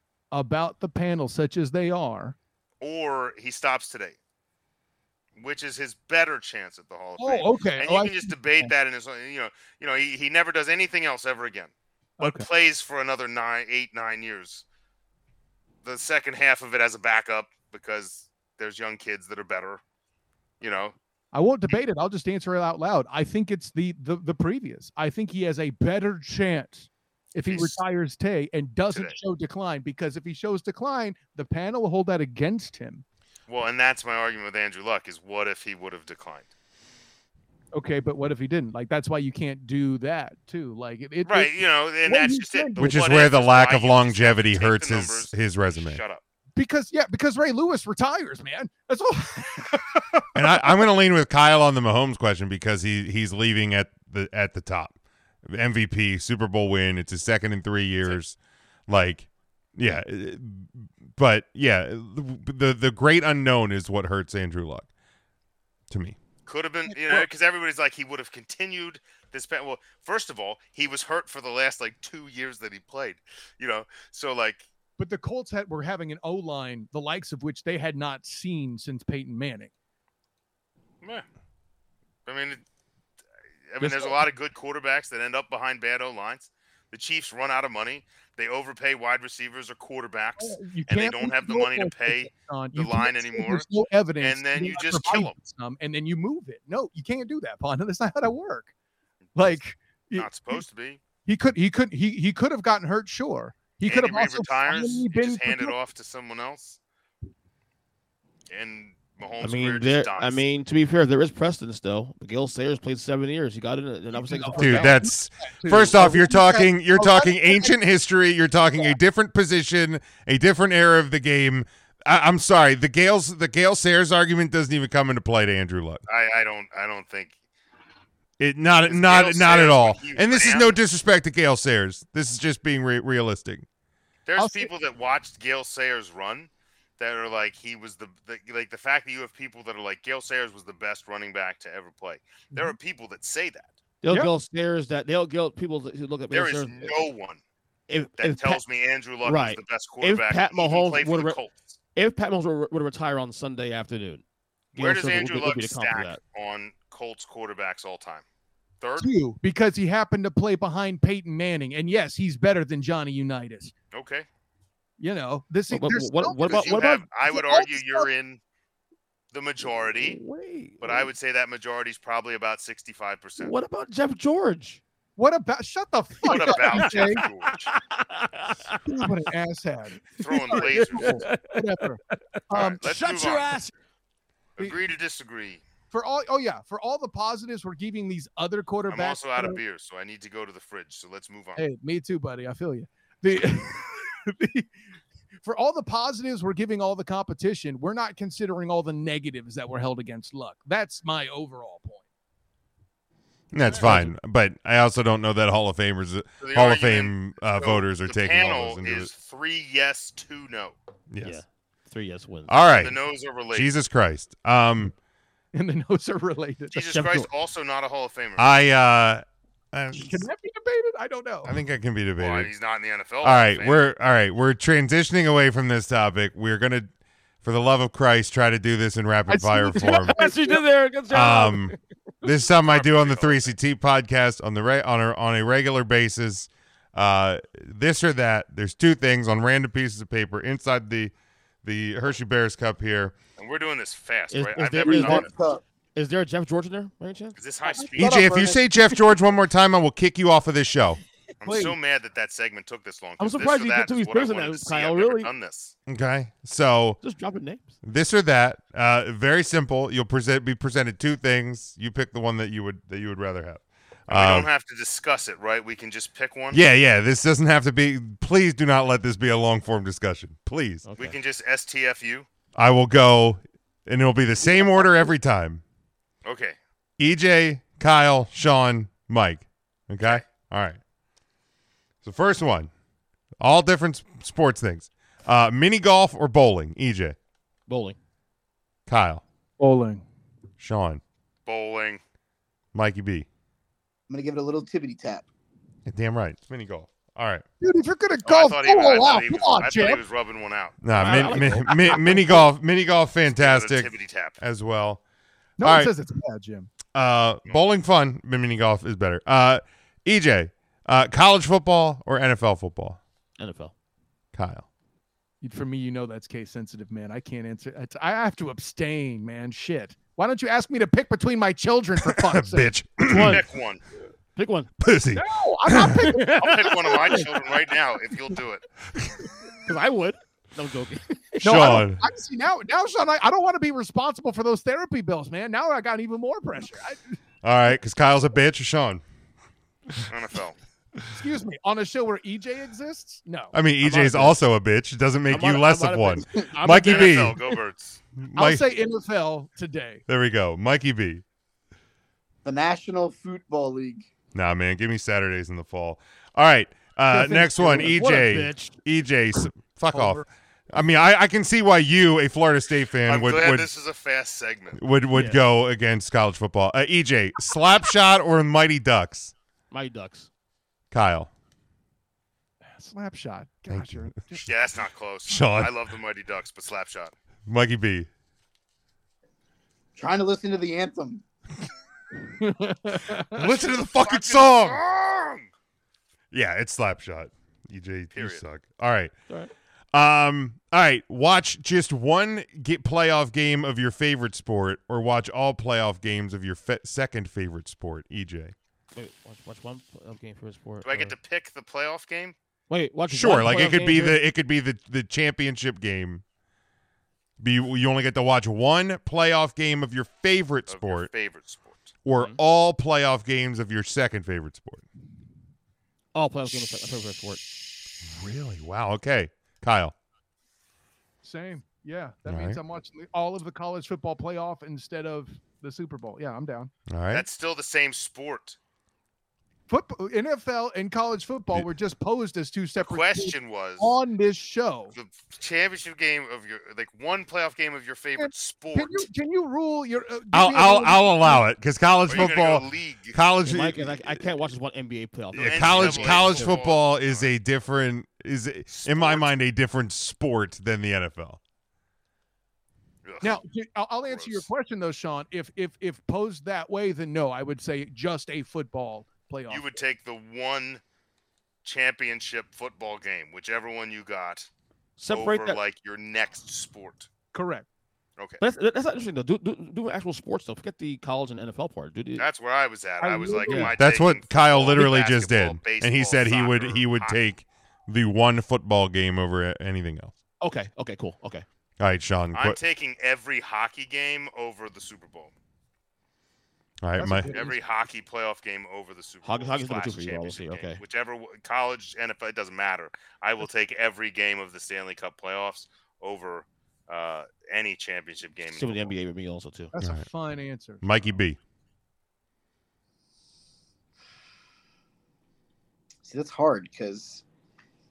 about the panel, such as they are, Or he stops today, which is his better chance at the Hall of oh, Fame. oh, okay. And Oh, you I can just debate that in his, own- you know, you know, he, he never does anything else ever again, but Okay. plays for another nine, eight, nine years. The second half of it as a backup because there's young kids that are better, you know. I won't debate it. I'll just answer it out loud. I think it's the the, the previous. I think he has a better chance if he He's- retires today and doesn't Today. show decline. Because if he shows decline, the panel will hold that against him. Well, and that's my argument with Andrew Luck is what if he would have declined? Okay, but what if he didn't? Like that's why you can't do that too. Like it, it Right, it- you know, and that's just can it. Which is where the lack of you just have to longevity hurts his his resume. Shut up. because yeah, because Ray Lewis retires, man. That's all. And I, I'm going to lean with Kyle on the Mahomes question because he he's leaving at the at the top. MVP, Super Bowl win. It's his second in three years. Like, yeah, but yeah, the the, the great unknown is what hurts Andrew Luck to me. Could have been, you know, because everybody's like he would have continued this. pa- Well, first of all, he was hurt for the last like two years that he played. You know, so like, but the Colts had were having an O line, the likes of which they had not seen since Peyton Manning. meh. I mean, it, I mean, This- there's a lot of good quarterbacks that end up behind bad O lines. The Chiefs run out of money. They overpay wide receivers or quarterbacks, oh, You and they don't have the money to pay Shawn. the You line anymore, no evidence, and then you just kill them, Some, and then you move it. No, you can't do that, Pond. That's not how that work. Like you- not supposed to be. he could, he could, he he could have gotten hurt. Sure, he could have also retires. been just hand it off to someone else, and Mahomes' I mean, there. I mean, to be fair, there is precedence though. Gil Sayers played seven years. He got in it, and I was thinking, Dude, that's First off, oh, you're talking you're talking ancient history. You're talking a different position, a different era of the game. I, I'm sorry, the Gales the Gale Sayers argument doesn't even come into play to Andrew Luck. I, I don't, I don't think It not Because not Gale not at all. And this is no disrespect to Gale Sayers. This is just being re- realistic. There's I'll say- people that watched Gale Sayers run that are like he was the, the like the fact that you have people that are like Gale Sayers was the best running back to ever play. There Mm-hmm. are people that say that. They'll Yep. Gil Sayers that they'll Gil people that- who look at Gil There is Sayers, no one if, that if Pat, tells me Andrew Luck right. is the best quarterback. If Pat and Mahomes would've re- Colts. if Pat Mahomes were, would retire on Sunday afternoon, Gil Where does Sayers Andrew would Luck be the comp for stack that. on Colts quarterbacks all time? Third? two because he happened to play behind Peyton Manning, and yes, he's better than Johnny Unitas. Okay. You know this. But- but what- what about- you what about- I would all the argue you're in the majority, Wait, but I would say that majority is probably about 65%. What about Jeff George? What about? Shut the fuck What up, about Jeff George? What an asshat. Throwing lasers. Whatever. All Um, right, let's Shut your on. ass. Agree to disagree. for all, oh yeah, for all the positives we're giving these other quarterbacks. I'm also out of beer, so I need to go to the fridge. So let's move on. Hey, me too, buddy. I feel you. The, the for all the positives we're giving all the competition, we're not considering all the negatives that were held against Luck. That's my overall point. That's fine, but I also don't know that Hall of Famers, So Hall of Fame uh, so voters are the taking all those into is three yes, two no. Yes. Yeah, three yes wins. All right. The no's are related. Jesus Christ. Um, And the notes are related. Jesus Christ, also not a Hall of Famer. I uh, uh, Can that be debated? I don't know. I think I can be Well, debated. he's not in the NFL. All right, we're all right. We're transitioning away from this topic. We're gonna, for the love of Christ, try to do this in rapid see fire what you- form. Yes, you did there. Good job. Um, this is something I do on the 3CT podcast on the re- on a on a regular basis. Uh, this or that. There's two things on random pieces of paper inside the the Hershey Bears cup here. and we're doing this fast, Is- right? is I've there- never done there- Cup. Is there a Jeff George in there by any chance? Is this high speed? EJ, if you say Jeff George one more time, I will kick you off of this show. I'm Wait. so mad that that segment took this long. I'm surprised you that get to is his person wanted to. Kyle, I've really? done this. Okay, so Just dropping names. this or that. Uh, very simple. You'll present be presented two things. You pick the one that you would that you would rather have. And we Um, don't have to discuss it, right? We can just pick one. Yeah, yeah. This doesn't have to be. Please do not let this be a long form discussion. Please. Okay. We can just STFU. I will go, and it'll be the same order every time. Okay. EJ, Kyle, Shawn, Mike. Okay. All right. So first one, all different sports things. Uh, mini golf or bowling? EJ, Bowling. Kyle, Bowling. Shawn, Bowling. Mikey B. I'm gonna give it a little tippity tap. Yeah, damn right. It's mini golf. All right. Dude, if you're gonna golf, Oh, I thought he, was- I full thought he come was, on, I thought he was rubbing one out. Nah, I- min, I min, min- mini golf, mini golf, Give it a fantastic tippity tap. as well. No All one right. says it's bad, Jim. Uh, bowling fun, but mini golf is better. Uh, EJ, uh, college football or NFL football? NFL. Kyle. For me, you know that's case sensitive, man. I can't answer. I have to abstain, man. Shit. Why don't you ask me to pick between my children for fuck's sake? Bitch. One. Pick one. Pick one. Pussy. No, I'm not picking. I'll pick one of my children right now if you'll do it. Because I would. No I'm joking. No, Shawn. I see now. Now, Shawn, I, I don't want to be responsible for those therapy bills, man. Now I got even more pressure. I, All right, because Kyle's a bitch or Shawn. NFL. excuse me. On a show where EJ exists, no. I mean, I'm EJ's on it. also a bitch. It doesn't make I'm you on- less I'm of on one. I'm Mikey bad- B. NFL. Go Birds. I'll Mike, say NFL today. there we go. Mikey B. The National Football League. Nah, man, give me Saturdays in the fall. All right, uh, next one, EJ. What a bitch. EJ, s- fuck off. I mean, I, I can see why you, a Florida State fan, I'm would glad would, this is a fast segment. would would Yeah. go against college football. Uh, EJ, slap shot or Mighty Ducks? Mighty Ducks. Kyle. Slap shot. Thank Gosh, you. you're just Yeah, that's not close. Shawn. I love the Mighty Ducks, but Slapshot. Mikey B. Trying to listen to the anthem. Listen to the fucking Fucking song. song! Yeah, it's Slapshot. EJ, you Period. suck. All right. All right. Um. All right. Watch just one get playoff game of your favorite sport, or watch all playoff games of your fe- second favorite sport. EJ. Wait, watch, watch one playoff game for a sport. Do I get to pick the playoff game? Wait, watch Sure. one Like it could be for- the it could be the the championship game. Be you only get to watch one playoff game of your favorite Of your sport, favorite sport. or Mhm. all playoff games of your second favorite sport. all playoff games of for a sport. Really? Wow. Okay. Kyle. Same. Yeah. That All means right. I'm watching all of the college football playoff instead of the Super Bowl. Yeah, I'm down. All right. That's still the same sport. Football, NFL and college football were just posed as two separate things question was on this show. the championship game of your like one playoff game of your favorite sport. Can you can you rule your? Uh, I'll me a I'll I'll allow it because college you're football, go league. college, Hey, Mike, I, I can't watch this one NBA playoff. Yeah, yeah, NCAA college college football. football is a different is in my mind a different sport than the NFL. Now, I'll, I'll answer your question though, Shawn. If if if posed that way, then no, I would say just a football playoff. you would take the one championship football game, whichever one you got, Separate over that. like your next sport. correct. Okay, But that's, that's not interesting though. Do, do do actual sports stuff. Forget the college and NFL part. Do, do, that's where I was at. I I was like, really- am I That's what Kyle literally just did, basketball, and he baseball, said he would he would hockey? take the one football game over anything else. okay. Okay. Cool. Okay. All right, Shawn. I'm qu- taking every hockey game over the Super Bowl. All right, That's my Every hockey playoff game over the Super Hockey- Bowl. hockey's number two slash for you, obviously, championship game. okay. Whichever college, NFL, it doesn't matter. I will take every game of the Stanley Cup playoffs over uh, any championship game. in Same with the. NBA with me also too. That's a Alright. fine answer. Mikey B. See, that's hard because,